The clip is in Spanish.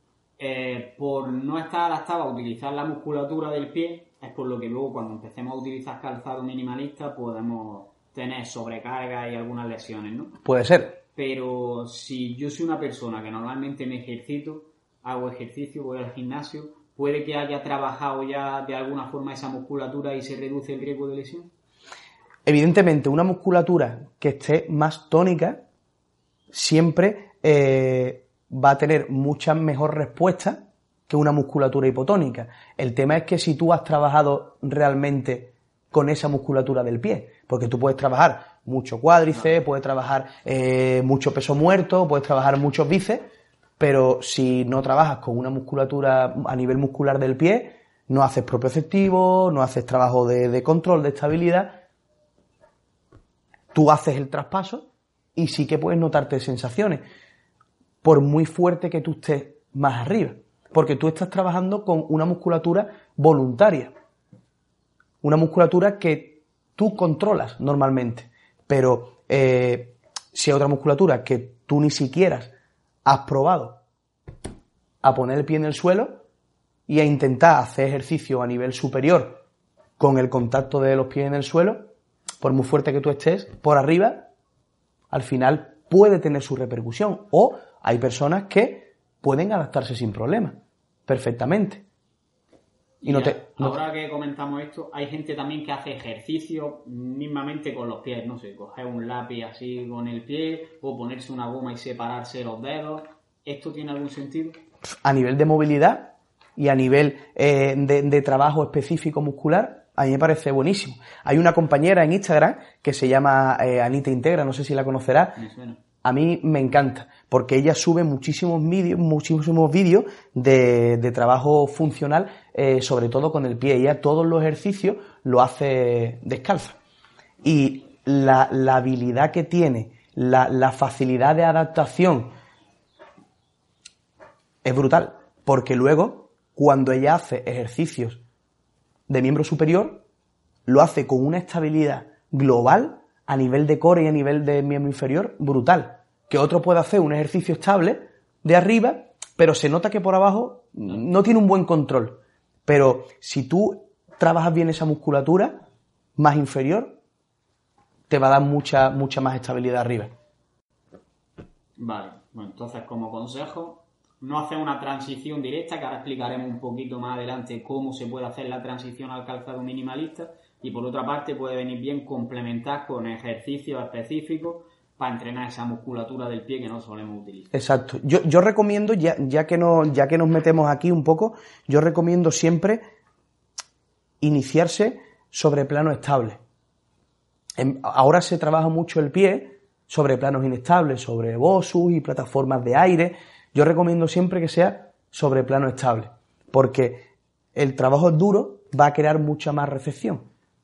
eh, por no estar adaptado a utilizar la musculatura del pie, es por lo que luego cuando empecemos a utilizar calzado minimalista podemos tener sobrecarga y algunas lesiones, ¿no? Puede ser. Pero si yo soy una persona que normalmente me ejercito, hago ejercicio, voy al gimnasio, ¿puede que haya trabajado ya de alguna forma esa musculatura y se reduce el riesgo de lesión? Evidentemente, una musculatura que esté más tónica siempre eh, va a tener mucha mejor respuesta que una musculatura hipotónica. El tema es que si tú has trabajado realmente con esa musculatura del pie, porque tú puedes trabajar mucho cuádriceps, puedes trabajar eh, mucho peso muerto, puedes trabajar muchos bíceps, pero si no trabajas con una musculatura a nivel muscular del pie, no haces propioceptivo, no haces trabajo de control, de estabilidad, tú haces el traspaso y sí que puedes notarte sensaciones, por muy fuerte que tú estés más arriba, porque tú estás trabajando con una musculatura voluntaria, una musculatura que tú controlas normalmente, pero eh, si hay otra musculatura que tú ni siquiera has probado a poner el pie en el suelo y a intentar hacer ejercicio a nivel superior con el contacto de los pies en el suelo, por muy fuerte que tú estés, por arriba al final puede tener su repercusión. O hay personas que pueden adaptarse sin problema, perfectamente. Y, no te, ahora que comentamos esto, hay gente también que hace ejercicio mismamente con los pies, no sé, coger un lápiz así con el pie o ponerse una goma y separarse los dedos. ¿Esto tiene algún sentido? A nivel de movilidad y a nivel eh, de trabajo específico muscular, a mí me parece buenísimo. Hay una compañera en Instagram que se llama eh, Anita Integra, no sé si la conocerá. A mí me encanta, porque ella sube muchísimos vídeos, muchísimos vídeos de, trabajo funcional, eh, sobre todo con el pie. Ella todos los ejercicios lo hace descalza. Y la, habilidad que tiene, la, facilidad de adaptación es brutal, porque luego, cuando ella hace ejercicios de miembro superior, lo hace con una estabilidad global a nivel de core y a nivel de miembro inferior brutal. Que otro puede hacer un ejercicio estable de arriba, pero se nota que por abajo no tiene un buen control. Pero si tú trabajas bien esa musculatura más inferior, te va a dar mucha, mucha más estabilidad arriba. Vale, bueno, entonces como consejo, no hacer una transición directa, que ahora explicaremos un poquito más adelante cómo se puede hacer la transición al calzado minimalista, y por otra parte puede venir bien complementar con ejercicios específicos para entrenar esa musculatura del pie que no solemos utilizar. Exacto. Yo, yo recomiendo, ya, ya, que nos, ya que nos metemos aquí un poco, yo recomiendo siempre iniciarse sobre plano estable. ahora se trabaja mucho el pie sobre planos inestables, sobre bosus y plataformas de aire. Yo recomiendo siempre que sea sobre plano estable, porque el trabajo duro va a crear mucha más recepción.